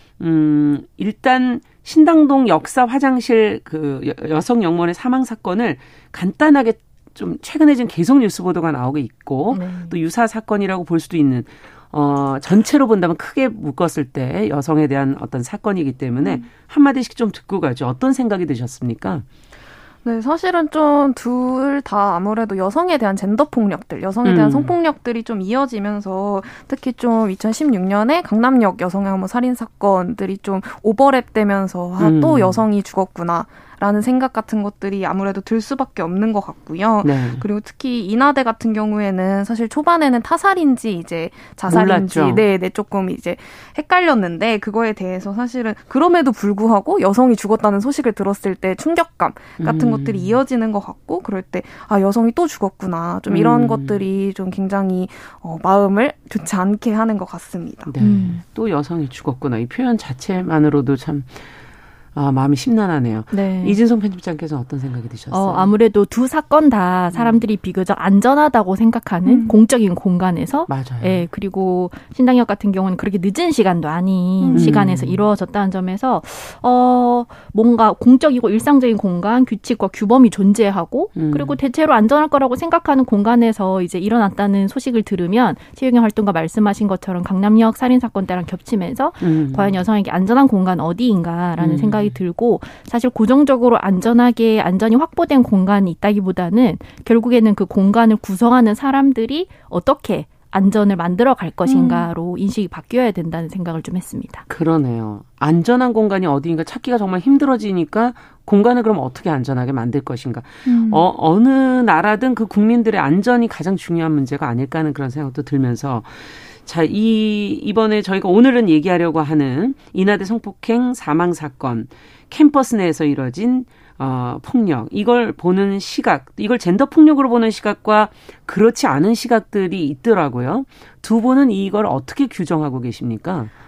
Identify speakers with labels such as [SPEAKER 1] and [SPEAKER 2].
[SPEAKER 1] 음, 일단 신당동 역사 화장실 그 여성 영문의 사망 사건을 간단하게 좀 최근에 좀 계속 뉴스 보도가 나오고 있고 네. 또 유사 사건이라고 볼 수도 있는 어, 전체로 본다면 크게 묶었을 때 여성에 대한 어떤 사건이기 때문에 음. 한마디씩 좀 듣고 가죠. 어떤 생각이 드셨습니까?
[SPEAKER 2] 네, 사실은 좀 둘 다 아무래도 여성에 대한 젠더 폭력들, 여성에 대한 음. 성폭력들이 좀 이어지면서 특히 좀 2016년에 강남역 여성의 살인 사건들이 좀 오버랩되면서 아, 또 음. 여성이 죽었구나. 라는 생각 같은 것들이 아무래도 들 수밖에 없는 것 같고요. 네. 그리고 특히 이나대 같은 경우에는 사실 초반에는 타살인지 이제 자살인지 네, 네 조금 이제 헷갈렸는데 그거에 대해서 사실은 그럼에도 불구하고 여성이 죽었다는 소식을 들었을 때 충격감 같은 음. 것들이 이어지는 것 같고 그럴 때 아 여성이 또 죽었구나 좀 이런 음. 것들이 좀 굉장히 어, 마음을 좋지 않게 하는 것 같습니다.
[SPEAKER 1] 네. 음. 또 여성이 죽었구나 이 표현 자체만으로도 참 아, 마음이 심란하네요. 네. 이진성 편집장께서 어떤 생각이 드셨어요? 어,
[SPEAKER 3] 아무래도 두 사건 다 사람들이 음. 비교적 안전하다고 생각하는 음. 공적인 공간에서
[SPEAKER 1] 맞아요.
[SPEAKER 3] 예, 그리고 신당역 같은 경우는 그렇게 늦은 시간도 아닌 음. 시간에서 이루어졌다는 점에서 어, 뭔가 공적이고 일상적인 공간, 규칙과 규범이 존재하고 음. 그리고 대체로 안전할 거라고 생각하는 공간에서 이제 일어났다는 소식을 들으면 최유경 활동가 말씀하신 것처럼 강남역 살인 사건 때랑 겹치면서 음. 과연 여성에게 안전한 공간 어디인가라는 음. 생각이 생각이 들고 사실 고정적으로 안전하게 안전이 확보된 공간이 있다기보다는 결국에는 그 공간을 구성하는 사람들이 어떻게 안전을 만들어 갈 것인가로 음. 인식이 바뀌어야 된다는 생각을 좀 했습니다.
[SPEAKER 1] 그러네요. 안전한 공간이 어디인가 찾기가 정말 힘들어지니까 공간을 그럼 어떻게 안전하게 만들 것인가. 음. 어, 어느 나라든 그 국민들의 안전이 가장 중요한 문제가 아닐까 하는 그런 생각도 들면서 자, 이, 이번에 저희가 오늘은 얘기하려고 하는 인하대 성폭행 사망 사건, 캠퍼스 내에서 이뤄진 어, 폭력, 이걸 보는 시각, 이걸 젠더 폭력으로 보는 시각과 그렇지 않은 시각들이 있더라고요. 두 분은 이걸 어떻게 규정하고 계십니까?